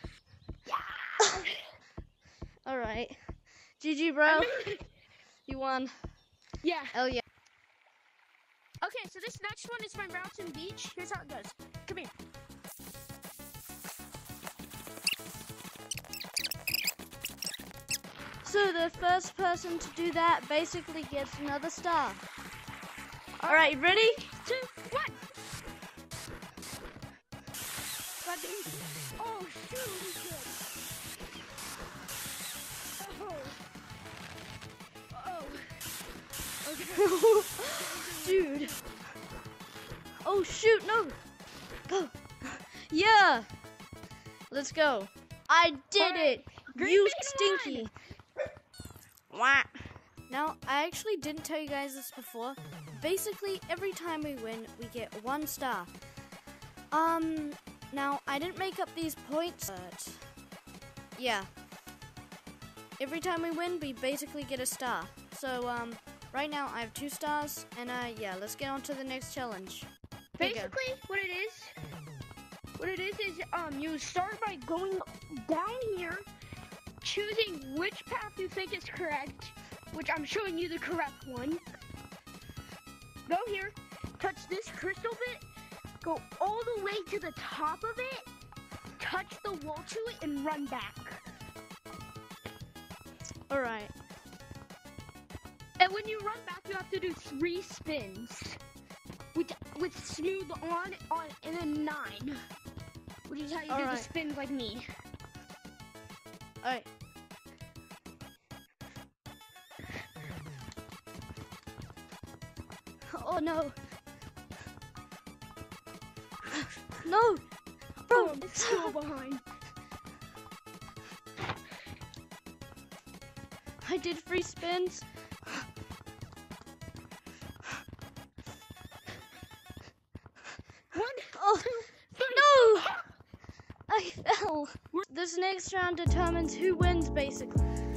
Alright. GG bro. You won. Yeah. Hell yeah. Okay, so this next one is from Mountain Beach. Here's how it goes. Come here. So the first person to do that basically gets another star. Alright, ready? Two, Dude. Oh shoot, no. Go. Yeah. Let's go. I did Alright, it. Green you stinky. Wah. Now, I actually didn't tell you guys this before. Basically, every time we win, we get one star. Um, now, I didn't make up these points, but yeah. Every time we win, we basically get a star. So, um, right now I have two stars, and uh, yeah, let's get on to the next challenge. Here you go. Basically, what it is, what it is is um you start by going down here, choosing which path you think is correct, which I'm showing you the correct one. Go here, touch this crystal bit, go all the way to the top of it, touch the wall to it, and run back. Alright. And when you run back, you have to do three spins. With with smooth on, on, and then nine. Which is how you do Alright. the spins like me. Alright. Oh no. No! Oh, Bro! Oh, I'm still behind. I did free spins. Oh, no! I fell. This next round determines who wins, basically.